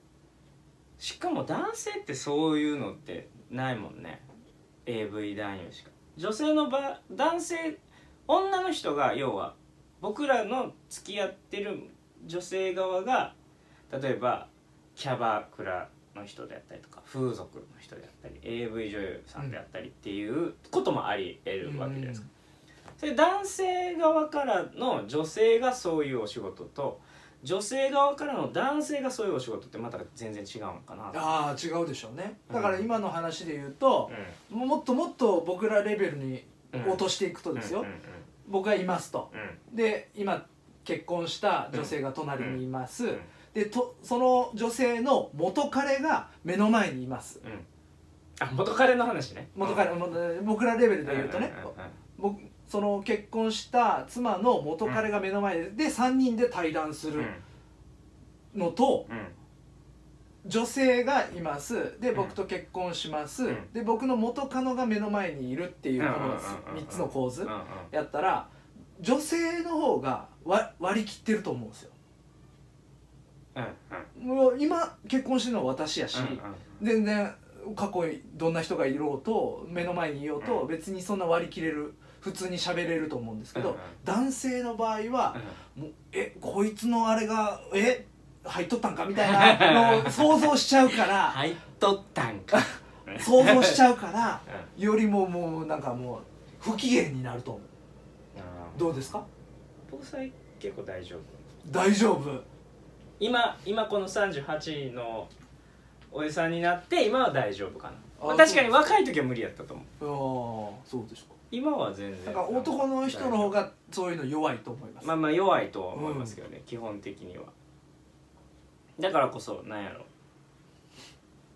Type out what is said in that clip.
しかも男性ってそういうのってないもんね AV 男優しか女性の場男性女の人が要は僕らの付き合ってる女性側が例えばキャバクラの人であったりとか風俗の人であったり AV 女優さんであったりっていうこともあり得るわけじゃないですか、それ男性側からの女性がそういうお仕事と女性側からの男性がそういうお仕事ってまた全然違うのかなとああ違うでしょうねだから今の話で言うと、うもっともっと僕らレベルにんうん落としていくとですよ、うんうん僕がいますとうんで今結婚した女性が隣にいます、うんでとその女性の元彼が目の前にいますうんうんあ元彼の話ね元彼、もう僕らレベルで言うとね、んんん僕その結婚した妻の元彼が目の前で,、で3人で対談すうんるのと、うん女性がいますでうん僕と結婚します、うんで僕の元カノが目の前にいるっていうこのうんうんうんうん3つの構う図んうんやったら女性の方が割割り切ってると思うんですようんうんもう今結婚してるのは私やし、うんうん全然過去にどんな人がいろうと目の前にいようとう別にそんな割り切れる普通に喋れると思うんですけど、うんうん男性の場合は、もうえこいつのあれがえ入っとったんかみたい なのを想像しちゃうから入っとったんか想像しちゃうからうんあよりももうなんかもう不機嫌になると思うーどうですか僕さ結構大丈夫大丈夫今今この38のおじさんになって今は大丈夫かなあまそあう確かに若い時は無理やったと思うああそうでしょう今は全かな然んか男の人の方がそういうの弱いと思います、まあまあ弱いとは思いますけどね、基本的にはだからこそなんやろ